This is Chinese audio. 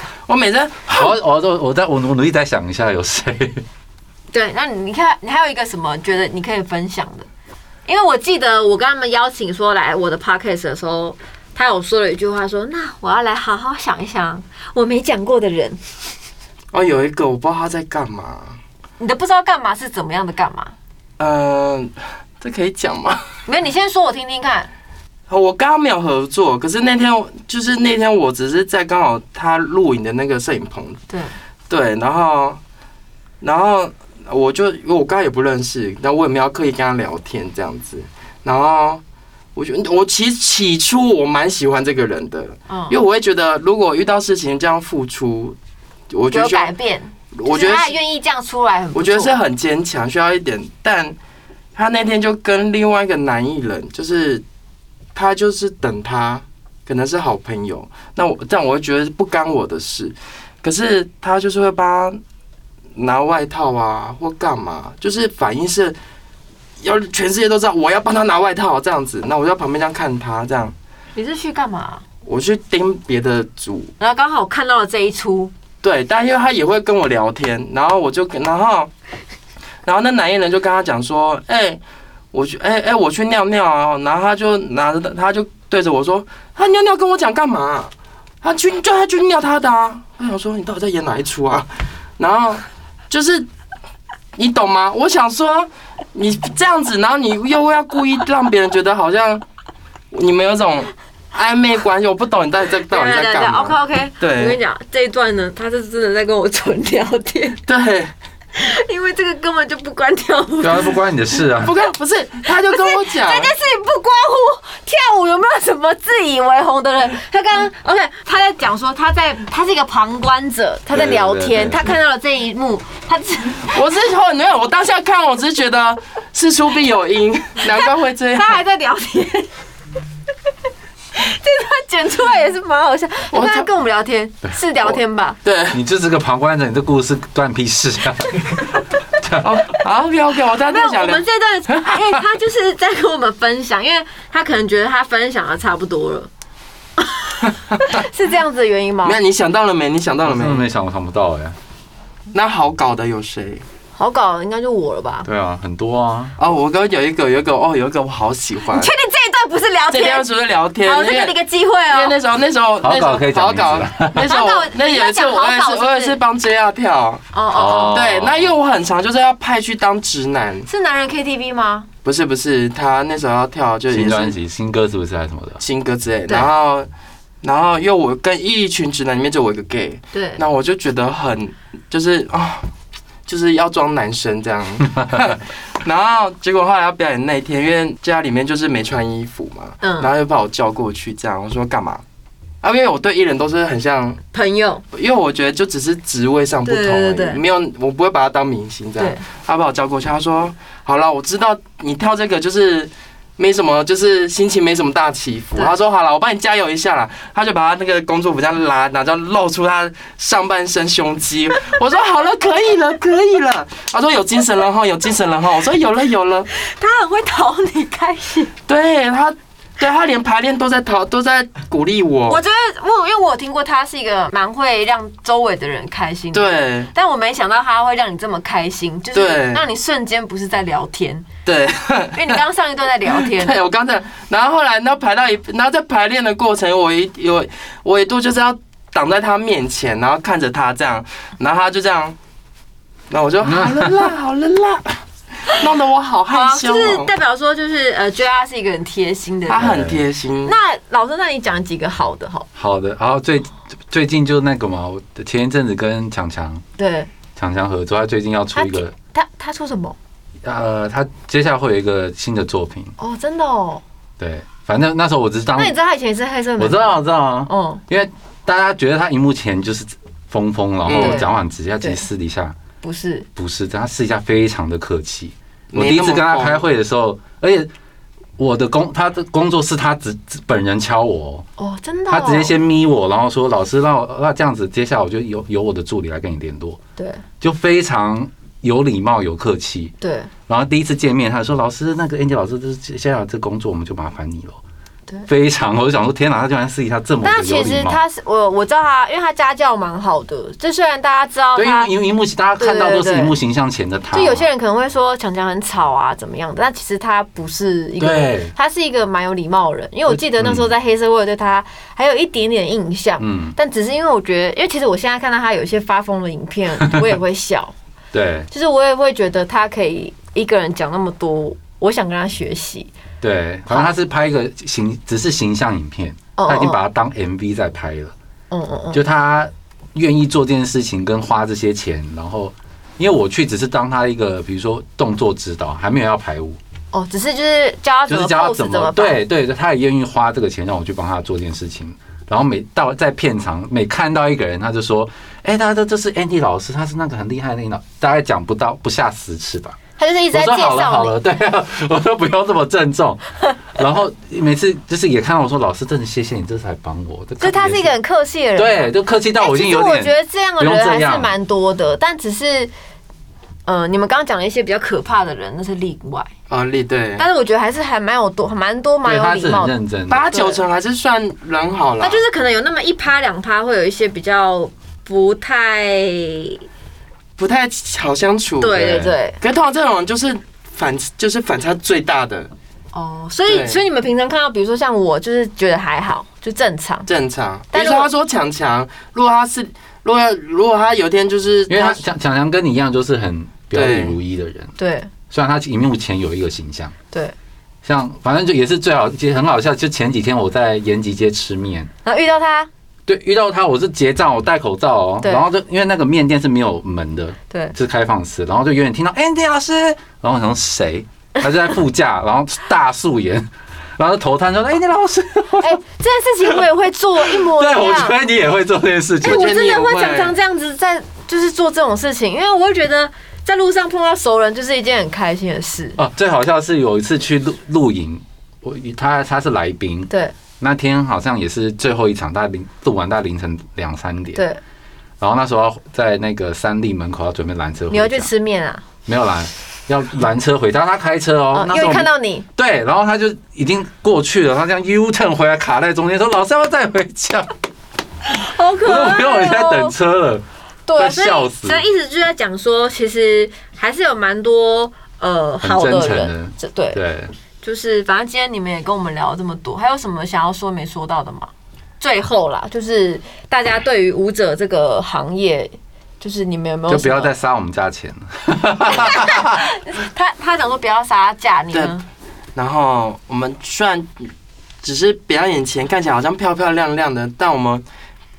我每次我我我我在我努力再想一下有谁， 对，那你你看，你还有一个什么觉得你可以分享的？因为我记得我跟他们邀请说来我的 podcast 的时候，他有说了一句话说，那我要来好好想一想我没讲过的人，哦有一个我不知道他在干嘛，你的不知道干嘛是怎么样的干嘛？嗯、这可以讲吗？没有，你先说我听听看。我刚刚没有合作，可是那天我就是那天我只是在刚好他录影的那个摄影棚，对，对，然后然后我就因为我刚刚也不认识，但我也没有刻意跟他聊天这样子，然后。我觉得我其实起初我蛮喜欢这个人的，嗯，因为我会觉得如果遇到事情这样付出，我觉有得需要改变，我觉就得是他是也愿意这样出来很不错，我觉得是很坚强，需要一点。但他那天就跟另外一个男艺人，就是他就是等他，可能是好朋友。那我但我会觉得不干我的事，可是他就是会帮他拿外套啊，或干嘛，就是反应是要全世界都知道我要帮他拿外套啊这样子。那我就在旁边这样看他这样，你是去干嘛、我去盯别的组然后刚好看到了这一出，对，但因为他也会跟我聊天，然后我就跟，然后，然后那男艺人就跟他讲说，哎、我去，哎、哎、我去尿尿啊，然后他就拿着，他就对着我说，他尿尿跟我讲干嘛、他去叫他去尿他的啊。我想说你到底在演哪一出啊？然后就是你懂吗？我想说你这样子，然后你又要故意让别人觉得好像你们有种暧昧关系，我不懂你到底在到底在干嘛。 OK OK，对我跟你讲这一段呢，他是真的在跟我纯聊天， 对，因为这个根本就不关跳舞。对啊，不关你的事啊。不跟不是，他就跟我 讲，这件事情不关乎跳舞有没有什么自以为红的人。他刚刚，OK，他在讲说他在他是一个旁观者，他在聊天，对对对对他看到了这一幕，他只我是后没有，我当下看我只是觉得事出必 有因，难怪会这样他。还在聊天。 这段剪出来也是蛮好笑，你我看他操跟我们聊天是聊天吧？对，你就是个旁观者，你这故事断屁事啊！哦，好，OK OK，我当没有，下想我聊们。这 段，因为他就是在跟我们分享，因为他可能觉得他分享的差不多 了，是这样子的原因吗没？有，你想到了没？你想到我了真没的？没想，我想不到哎、那好搞的有谁？好搞，应该就我了吧？对啊，很多啊。哦，我刚刚有一个，有一个，哦，有一个我好喜欢你。确定这一段不是聊这天天？除了聊天，好，我因再给你一为个机会因为哦。那时候那时候那好时搞候可以讲好搞名字，那时候好搞我那你有要一次讲我好搞也是是不是我也是帮 JR 跳，哦哦哦，对，那因为我很常就是要派去当直男，是男人 KTV 吗？不是不是，他那时候要跳就新也专是辑、新歌是不是还是什么的？新歌之类，对然后然后因为我跟一群直男里面就我一个 gay，对，那我就觉得很就是啊、就是要装男 生这样。然后结果后来要表演那一天，因为家里面就是没穿衣服嘛，嗯然后又把我叫过去这样，我说干嘛？啊，因为我对艺人都是很像，朋友，因为我觉得就只是职位上不同对而对对已，没有我不会把他当明星这样对。他把我叫过去，他说：“好了，我知道你跳这个就是没什么，就是心情没什么大起伏。”对他说：“好了，我帮你加油一下啦。”他就把他那个工作服这样拉，然后就露出他上半身胸肌。 我说：“好了，可以了，可以了。”他说：“有精神了哈，有精神了哈。”我说：“有了，有了。他很会讨你开心。对”他。对他连排练都在讨，都在鼓励我我。觉得我因为我有听过他是一个蛮会让周围的人开心的。。对但我没想到他会让你这么开心，就是对让你瞬间不是在聊天，对，因为你刚刚上一段在聊 天，对，我刚才，然后后来，那排到一，然后在排练的过程，我一有我一度就是要挡在他面前，然后看着他这样，然后他就这样，然后我就好了啦，好了啦，弄得我好害好，啊羞、就是哦代。表说就是呃，JR 是一个很贴心的他人。很贴心，那老师，那你讲几个好的哈？好的，然后最最近就那个嘛，我前一阵子跟强强对强强合作，他最近要出一个，他，他说什么？呃，他接下来会有一个新的作品。哦，真的哦。对，反正那时候我只是当那，你知道他以前是黑社会？我知。道，我知道啊，哦，因为大家觉得他荧幕前就是疯疯，然后嗯讲话很直接，他其对实私底下不是，不是，他私底下非常的客气。我没第一那次么跟他疯开会的时候，而且我的工他的工作是他只只本人敲我哦，哦，真的哦。他直接先眯我，然后说老师，那我那这样子，接下来我就由由我的助理来跟你联络，对就非常有礼貌有客气。对然后第一次见面，他说老师，那个 Andy 老师，这接下来这工作我们就麻烦你了。对。非常，我就想说，天哪，他居然私底下这么但的有其实礼貌。他是我我知道他，因为他家教蛮好的。就虽然大家知道对，哦他，因为荧幕大家看到都对对是对荧幕形象前的他就嘛，有些人可能会说强强很吵啊怎么样的，但其实他不是一个对，他是一个蛮有礼貌的人。因为我记得那时候在黑社会对他还有一点点印象，嗯，但只是因为我觉得，因为其实我现在看到他有一些发疯的影片，我也会 笑，对就是我也会觉得他可以一个人讲那么多，我想跟他学习。对，反正他是拍一个形，只是形象影片，哦他已经哦把它当 MV 在拍了。嗯嗯嗯，就他愿意做这件事情，跟花这些钱，然后因为我去只是当他一个，比如说动作指导，还没有要排舞，哦，只是就是教他怎就是么教他 pose 怎怎么么办，对对，他也愿意花这个钱让我去帮他做这件事情。然后每到在片场，每看到一个人，他就说：“哎，大家都这是 Andy 老师，他是那个很厉害的 Andy 老师。”大概讲不到不下十次吧。他就是一直在我说介好了绍好你。了，对 啊，我说不用这么郑重。 然后每次就是也看到我说：“老师，真的谢谢你，这才帮我。”所以他是一个很客气的人，对，就客气哎，到我已经其实有我点觉得这样的不用人这还是样蛮多的，但只是，呃，你们刚刚讲了一些比较可怕的人，那是例外。啊，力对，但是我觉得还是还蛮有多，蛮多蛮对，有他礼是貌很的。认真的。八九成还是算人好了。他就是可能有那么一趴两趴，会有一些比较不太不太好相处。对对对对可是通常这种人就是反，就是反差最大的。哦，所以对所以你们平常看到，比如说像我，就是觉得还好，就正常。正常。比但如如说果他说强强，如果他是，如果如果他有一天就是因为他强强强跟你一样，就是很表里如一的人。对虽然他荧幕前有一个形象，对。像反正就也是最好，其实很好笑。就前几天我在延吉街吃面，然后遇到他，对，遇到他我是结账，我戴口罩哦，对然后就因为那个面店是没有门的，对是开放式，然后就远远听到 Andy 老师，然后我想说谁？他就在副驾，然后大素颜，然后就头探说 Andy 老师，哎、这件事情我也会做一模一 对，我样觉。得你也会做这件事情哎、。我真的会我觉得你也会常常这样子在，就是做这种事情，因为我会觉得在路上碰到熟人就是一件很开心的事。哦，最好笑是有一次去露露营，我他他是来宾，对那天好像也是最后一场，大概凌录完大概凌晨两三点。。对，然后那时候要在那个三立门口要准备拦车回家，你要去吃面啊？没有拦，要拦车回家。他开车哦，哦，那因时为候我们看到你，对，然后他就已经过去了，他这样 U turn 回来卡在中间，说老师要不要再回家？好可 我说爱、哦。没有人在等车了。对啊，快所以笑死所以一直就在讲说，其实还是有蛮多呃很好真的诚人的，这对，对，就是反正今天你们也跟我们聊了这么多，还有什么想要说没说到的吗？最后啦，就是大家对于舞者这个行业，就是你们有没有就不要什再么杀我们家钱了。他他讲说不要杀价，你呢？然后我们虽然只是表演前看起来好像漂漂亮亮的，但我们